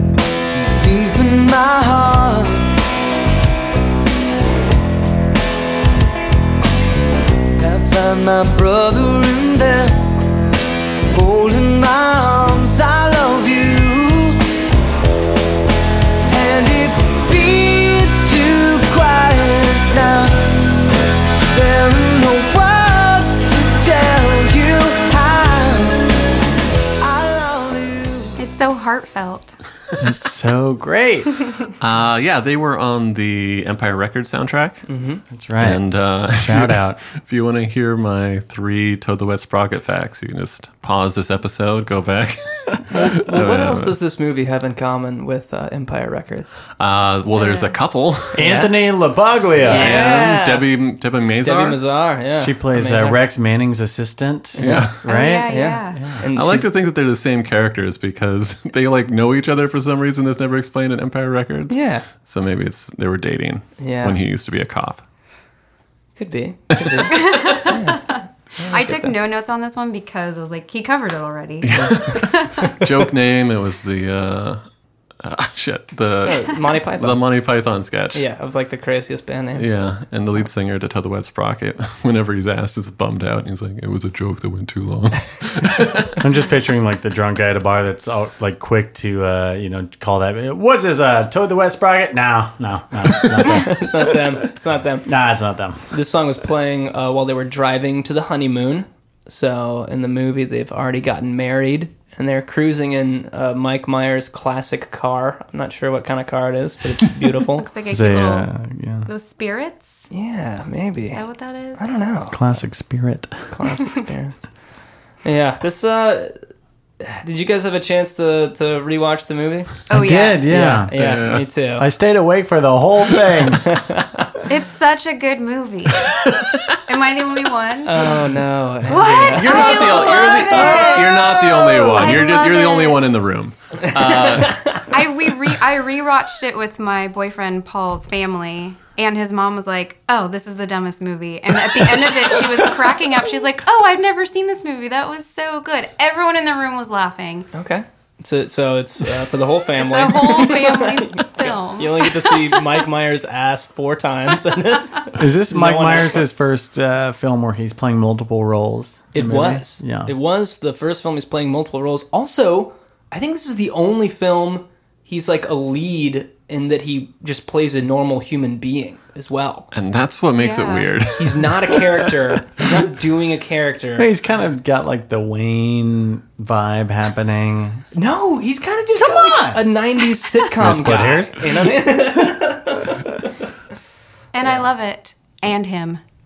deep in my heart. I find my brother in there, holding my arms. I love you, and it be too quiet now. There are no words to tell you how. It's so heartfelt. It's so great. Uh, yeah, they were on the Empire Record soundtrack, Mm-hmm. That's right. and uh, if Shout you- out. If you want to hear my three Toad the Wet Sprocket facts, you can just pause this episode, go back. Oh, Well, what else does this movie have in common with uh, Empire Records? Uh, well, there's a couple. Anthony LaBaglia. And Debbie Debbie Mazar. Debbie Mazar, yeah. She plays uh, Amazing. Rex Manning's assistant. Yeah. Oh, yeah, Right? yeah. And I like she's- to think that they're the same characters because they like know each other for some reason that's never explained in Empire Records. Yeah, So maybe it's they were dating Yeah. when he used to be a cop. could be. Could be. I took no notes on this one because I was like, he covered it already. Joke name, it was the uh, uh shit, the Oh, Monty Python. the Monty Python sketch. yeah, it was like the craziest band name. Yeah, and the lead singer to Tell the Wet Sprocket, whenever he's asked, is bummed out. And he's like, it was a joke that went too long. I'm just picturing like the drunk guy at a bar that's all, like quick to uh, you know call that. What's this? Uh, Toad the Wet Sprocket? No, no, no, it's not them. It's not them. It's not them. nah, it's not them. This song was playing uh, while they were driving to the honeymoon. So in the movie, they've already gotten married and they're cruising in uh, Mike Myers' classic car. I'm not sure what kind of car it is, but it's beautiful. It's like a It's cute a, little, uh, yeah, those spirits. Is yeah, maybe. that what that is? I don't know. classic spirit. class experience. yeah, this. uh Did you guys have a chance to to rewatch the movie? Oh, yeah. Did yeah. yeah, Yeah. me too. I stayed awake for the whole thing. It's such a good movie. Am I the only one? oh no, what? You're I not the, love you're, the, it. you're not the only one. I you're just, love you're the only it. one in the room. I we re I rewatched it with my boyfriend Paul's family, and his mom was like, "Oh, this is the dumbest movie." And at the end of it, she was cracking up. She's like, "Oh, I've never seen this movie. That was so good." Everyone in the room was laughing. okay. So so it's uh, for the whole It's family. a whole family film. you only get to see Mike Myers' ass four times, and it's, Is this Mike one else. Myers' first uh, film where he's playing multiple roles? it in movies? was Yeah. it was the first film he's playing multiple roles. Also, I think this is the only film he's like a lead in that he just plays a normal human being as well. And that's what makes Yeah. it weird. He's not a character. he's not doing a character. He's kind of got like the Wayne vibe happening. No, he's kind of just Come got, like, on! a '90s sitcom Wanna split guy. hairs? You know what I mean? and I love it. And him.